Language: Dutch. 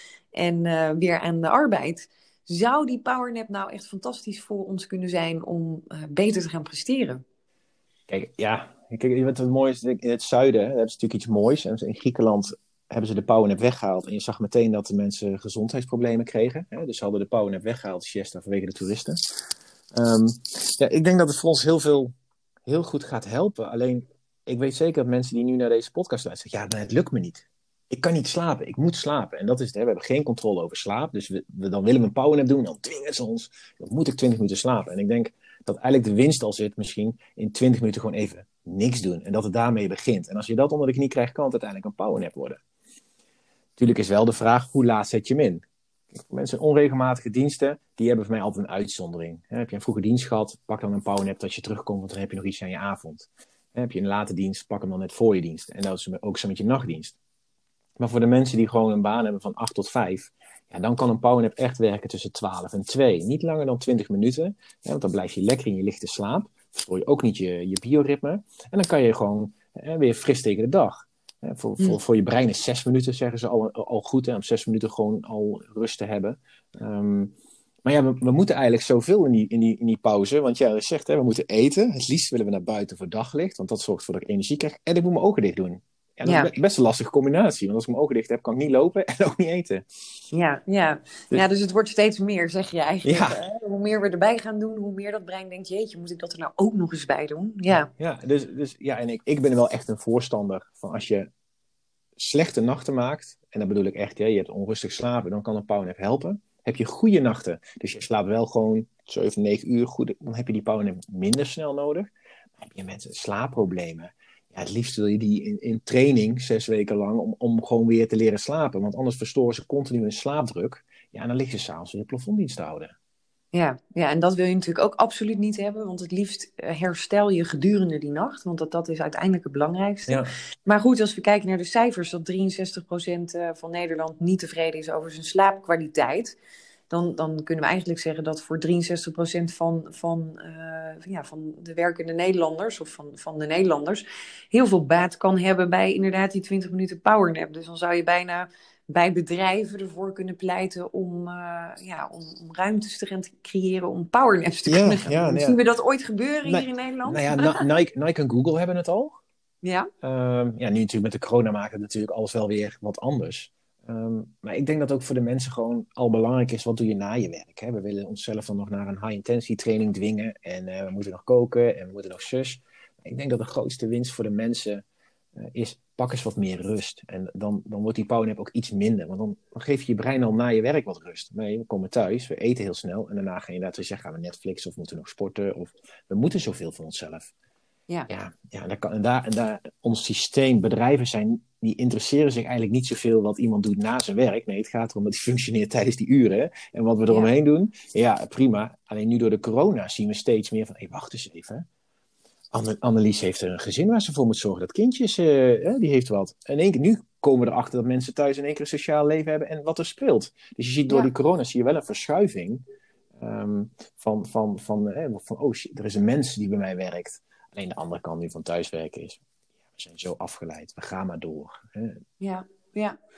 en weer aan de arbeid. Zou die powernap nou echt fantastisch voor ons kunnen zijn om beter te gaan presteren? Kijk, ja. Kijk, wat het mooie is, in het zuiden hebben ze natuurlijk iets moois. In Griekenland hebben ze de powernap weggehaald. En je zag meteen dat de mensen gezondheidsproblemen kregen. Hè? Dus ze hadden de powernap weggehaald, siesta, vanwege de toeristen. Um, ja, ik denk dat het voor ons heel veel, heel goed gaat helpen. Alleen, ik weet zeker dat mensen die nu naar deze podcast luisteren, ja, het lukt me niet ik kan niet slapen, ik moet slapen. En dat is het, hè. we hebben geen controle over slaap. Dus we, we dan willen we een powernap doen, dan dwingen ze ons. Dan moet ik 20 minuten slapen. En ik denk dat eigenlijk de winst al zit misschien in 20 minuten gewoon even niks doen. En dat het daarmee begint. En als je dat onder de knie krijgt, kan het uiteindelijk een powernap worden. Natuurlijk is wel de vraag, hoe laat zet je hem in? Mensen onregelmatige diensten, die hebben voor mij altijd een uitzondering. heb je een vroege dienst gehad, pak dan een powernap dat je terugkomt, want dan heb je nog iets aan je avond. heb je een late dienst, pak hem dan net voor je dienst. En dat is ook zo met je nachtdienst. Maar voor de mensen die gewoon een baan hebben van 8 tot 5, ja, dan kan een powernap echt werken tussen 12 en 2. Niet langer dan 20 minuten, want dan blijf je lekker in je lichte slaap. Verstoor je ook niet je, je bioritme. En dan kan je gewoon weer fris tegen de dag. Hè, voor, voor, mm. voor je brein is 6 minuten, zeggen ze al, al goed, hè, om 6 minuten gewoon al rust te hebben. Um, maar ja, we, we, moeten eigenlijk zoveel in die, in, die, in die pauze. Want ja, je zegt, hè, we moeten eten. Het liefst willen we naar buiten voor daglicht. Want dat zorgt ervoor dat ik energie krijg. En ik moet mijn ogen dicht doen. Ja, dat is best een lastige combinatie. Want als ik mijn ogen dicht heb, kan ik niet lopen en ook niet eten. Ja, ja. Dus, ja dus het wordt steeds meer, zeg je eigenlijk. Ja. Hoe meer we erbij gaan doen, hoe meer dat brein denkt... jeetje, moet ik dat er nou ook nog eens bij doen? Ja, ja, dus, dus, ja en ik, ik ben wel echt een voorstander van als je slechte nachten maakt... en dat bedoel ik echt, ja, je hebt onrustig slapen... dan kan een powernap helpen. Heb je goede nachten, dus je slaapt wel gewoon 7, 9 uur goed... dan heb je die powernap minder snel nodig. Maar heb je mensen slaapproblemen ja, het liefst wil je die in, in training zes weken lang om, om gewoon weer te leren slapen. Want anders verstoren ze continu hun slaapdruk. Ja, en dan lig je s'avonds weer plafonddienst te houden. Ja, ja, en dat wil je natuurlijk ook absoluut niet hebben. Want het liefst eh, herstel je gedurende die nacht. Want dat, dat is uiteindelijk het belangrijkste. Ja. Maar goed, als we kijken naar de cijfers, dat 63% eh, van Nederland niet tevreden is over zijn slaapkwaliteit dan, dan kunnen we eigenlijk zeggen dat voor 63% van, van, uh, ja, van de werkende Nederlanders, of van, van de Nederlanders, heel veel baat kan hebben bij inderdaad die 20 minuten powernap. Dus dan zou je bijna bij bedrijven ervoor kunnen pleiten om, uh, ja, om, om, ruimtes te gaan creëren om powernaps te kunnen gaan ja, Zien we dat ooit gebeuren hier in Nederland? Nou ja, Nike, Nike en Google hebben het al. Ja. Um, ja, nu natuurlijk met de corona maken natuurlijk alles wel weer wat anders. Um, maar ik denk dat ook voor de mensen gewoon al belangrijk is, wat doe je na je werk? Hè? We willen onszelf dan nog naar een high-intensity training dwingen en uh, we moeten nog koken en we moeten nog zus. Ik denk dat de grootste winst voor de mensen uh, is, pak eens wat meer rust. En dan, dan wordt die powernap ook iets minder, want dan, geef je je brein al na je werk wat rust. Nee, we komen thuis, we eten heel snel en daarna ga je inderdaad zeggen, gaan we Netflix of moeten nog sporten of we moeten zoveel van onszelf. Ja, ja, ja daar kan, en, daar, en daar, ons systeem, bedrijven zijn die interesseren zich eigenlijk niet zoveel wat iemand doet na zijn werk. Nee, het gaat erom dat hij functioneert tijdens die uren. En wat we eromheen doen, ja, prima. Alleen nu door de corona zien we steeds meer van, hé, hey, wacht eens even. Anne Annelies heeft er een gezin waar ze voor moet zorgen. Dat kindjes, uh, die heeft wat. En één keer, nu komen we erachter dat mensen thuis in één keer een sociaal leven hebben en wat er speelt. Dus je ziet door die corona zie je wel een verschuiving Ehm, van, van, van, van, oh shit, er is een mens die bij mij werkt. Alleen de andere kant nu van thuiswerken is, we zijn zo afgeleid, we gaan maar door. Hè. Ja, ja.